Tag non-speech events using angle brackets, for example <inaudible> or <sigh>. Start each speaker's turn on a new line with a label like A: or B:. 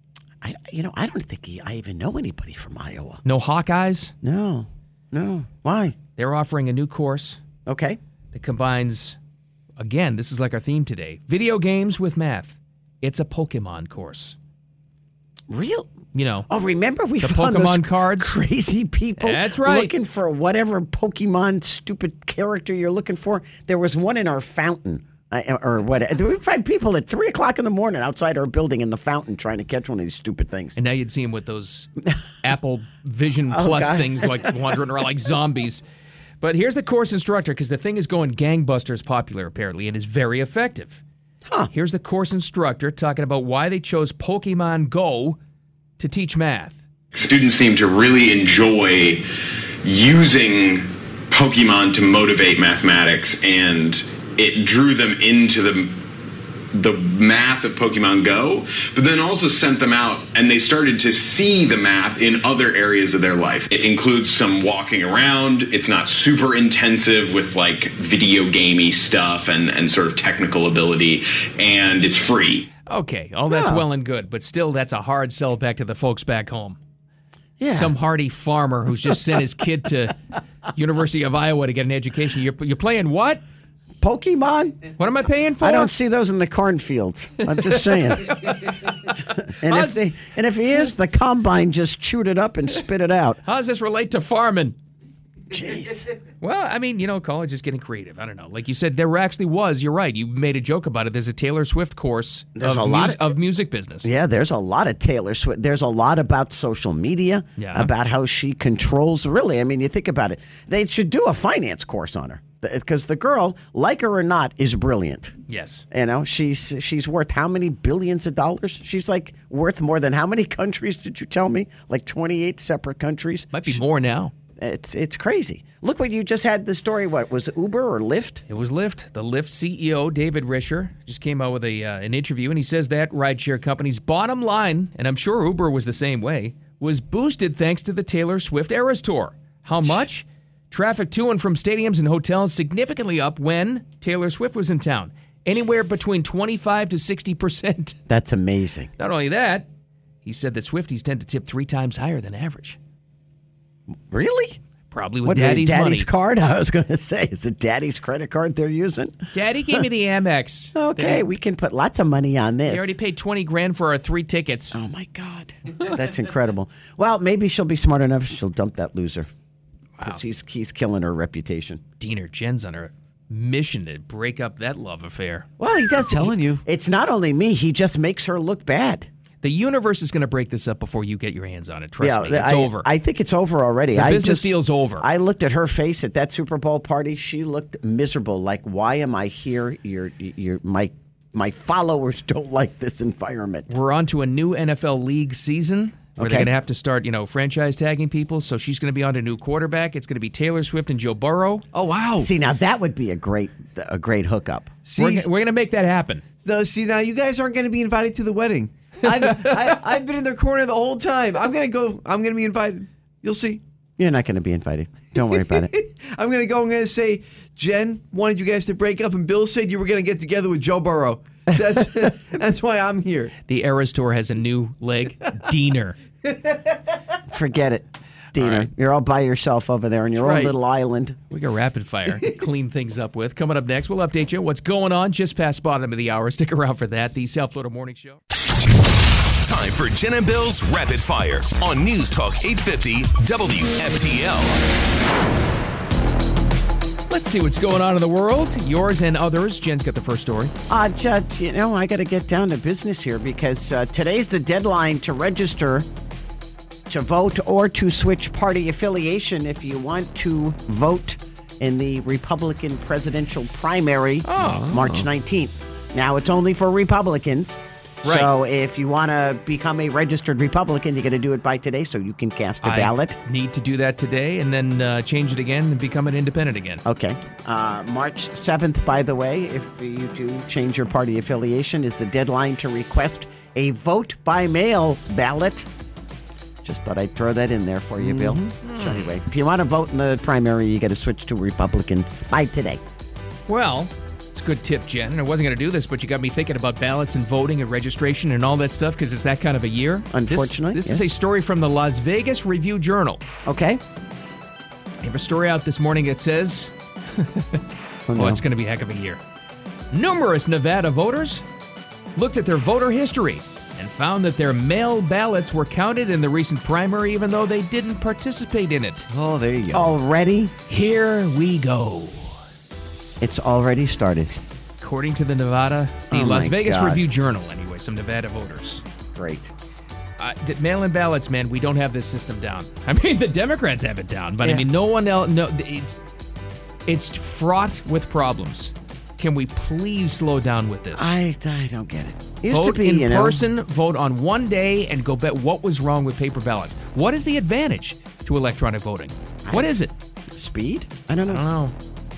A: I, you know, I don't think he, I even know anybody from Iowa.
B: No Hawkeyes.
A: No, no. Why?
B: They're offering a new course
A: Okay.
B: that combines, again, this is like our theme today: video games with math. It's a Pokemon course.
A: Real.
B: You know,
A: Oh, remember we
B: The
A: found
B: Pokemon
A: those
B: cards?
A: Crazy people.
B: That's right.
A: Looking for whatever Pokemon stupid character you're looking for. There was one in our fountain. I- or what? There were five people at three o'clock in the morning outside our building in the fountain trying to catch one of these stupid things.
B: and now you'd see them with those Apple Vision Plus
A: God.
B: things, like wandering around like zombies. But here's the course instructor, because the thing is going gangbusters popular apparently, and is very effective. Huh. Here's the course instructor talking about why they chose Pokemon Go to teach math.
C: students seem to really enjoy using Pokemon to motivate mathematics, and it drew them into the the math of Pokemon Go, but then also sent them out and they started to see the math in other areas of their life. It includes some walking around, it's not super intensive with like video gamey stuff and, and sort of technical ability, and it's free.
B: Okay, all that's well and good, but still, that's a hard sell back to the folks back home.
A: Yeah.
B: Some hardy farmer who's just sent his kid to University of Iowa to get an education. You're, you're playing what?
A: Pokemon?
B: What am I paying for?
A: I don't see those in the cornfields. I'm
B: <laughs>
A: just saying. and if they, and if he is, the combine just chewed it up and spit it out.
B: How does this relate to farming?
A: Jeez.
B: Well, I mean, you know, college is getting creative. I don't know. Like you said, there actually was. You're right. You made a joke about it. There's a Taylor Swift course
A: There's
B: of,
A: a lot
B: mus- of music business.
A: Yeah, there's a lot of Taylor Swift. There's a lot about social media,
B: Yeah.
A: about how she controls. Really, I mean, you think about it. They should do a finance course on her because the girl, like her or not, is brilliant.
B: Yes.
A: You know, she's she's worth how many billions of dollars? She's like <laughs> worth more than how many countries did you tell me? Like 28 separate countries.
B: Might be more now.
A: It's it's crazy. Look what you just had the story. What was it, Uber or Lyft?
B: It was Lyft. The Lyft CEO, David Risher, just came out with a uh, an interview, and he says that rideshare company's bottom line, and I'm sure Uber was the same way, was boosted thanks to the Taylor Swift Eras Tour. How much? Traffic to and from stadiums and hotels significantly up when Taylor Swift was in town. Anywhere between 25 to 60 percent. <laughs>
A: That's amazing.
B: Not only that, he said that Swifties tend to tip three times higher than average.
A: Really?
B: Probably with
A: What
B: daddy's,
A: daddy's
B: money.
A: card? <laughs> I was going to say, is it daddy's credit card they're using?
B: Daddy
A: <laughs>
B: gave me the Amex.
A: Okay, we can put lots of money on
B: He
A: this.
B: already paid 20 grand for our three tickets.
A: oh my God,
B: <laughs>
A: that's incredible. Well, maybe she'll be smart enough. She'll dump that loser because he's he's killing her reputation.
B: Diener Jen's on her mission to break up that love affair.
A: Well, he does.
D: telling
A: he-
D: you.
A: it's not only me. He just makes her look bad.
B: The universe is going to break this up before you get your hands on it. Trust me,
A: th-
B: it's
A: I,
B: over.
A: I think it's over already.
B: The
A: I
B: business
A: just,
B: deal's over.
A: I looked at her face at that Super Bowl party. She looked miserable. Like, why am I here? Your your my my followers don't like this environment.
B: We're on to a new NFL league season. Where they're
A: Okay.
B: going to have to start, you know, franchise tagging people. So she's going to be on to new quarterback. It's going to be Taylor Swift and Joe Burrow.
D: Oh wow!
A: See, now that would be a great a great hookup.
B: We're,
D: See,
B: g- we're going to make that happen.
D: No, see now you guys aren't going to be invited to the wedding. I've, <laughs> I, I've been in their corner the whole time. I'm going to go. I'm going to be invited. You'll see.
A: You're not going to be invited. Don't worry about it.
D: I'm going to go. I'm going to say, Jen wanted you guys to break up, and Bill said you were going to get together with Joe Burrow. That's <laughs> that's why I'm here.
B: The Eras Tour has a new leg,
A: <laughs>
B: Diener.
A: <laughs> Forget it, Dina. You're all by yourself over there on your
B: That's right.
A: own little island.
B: We got rapid fire. to Clean things up with. Coming up next, we'll update you on what's going on just past bottom of the hour. Stick around for that. The South Florida Morning Show.
E: Time for Jen and Bill's Rapid Fire on News Talk 850 WFTL.
B: Let's see what's going on in the world. Yours and others. Jen's got the first story.
A: Uh, Judge, you know, I got to get down to business here because uh, today's the deadline to register to vote or to switch party affiliation if you want to vote in the Republican presidential primary
B: Oh.
A: March 19th. Now, it's only for Republicans.
B: Right.
A: So, if you want to become a registered Republican, you got to do it by today so you can cast your
B: I
A: ballot.
B: Need to do that today and then uh, change it again and become an independent again.
A: Okay. Uh, March 7th, by the way, if you do change your party affiliation, is the deadline to request a vote by mail ballot. Just thought I'd throw that in there for you, Bill. So anyway, if you want to vote in the primary, you got to switch to Republican by today.
B: Well, it's a good tip, Jen. And I wasn't going to do this, but you got me thinking about ballots and voting and registration and all that stuff because it's that kind of a year. This-
A: Unfortunately,
B: This, is
A: yes.
B: a story from the Las Vegas Review Journal.
A: Okay?
B: I have a story out this morning that says,
A: <laughs> Oh,
B: oh, it's going to be a heck of a year. Numerous Nevada voters looked at their voter history and found that their mail ballots were counted in the recent primary, even though they didn't participate in it.
D: Oh, there you go.
A: Already?
B: Here we go.
A: It's already started.
B: According to the Nevada, the
A: Oh
B: Las
A: my
B: Vegas
A: God.
B: Review Journal, anyway, some Nevada voters.
A: Great.
B: Uh, the mail-in ballots, man, we don't have this system down. <laughs> I mean, the Democrats have it down, but I
A: Yeah.
B: mean, no one else. No, it's it's fraught with problems. Can we please slow down with this?
A: I, I don't get it. Used
B: vote
A: to be,
B: in
A: you know,
B: person, vote on one day, and go bet what was wrong with paper ballots. What is the advantage to electronic voting? What is it?
A: Speed? I don't know.
B: I don't know.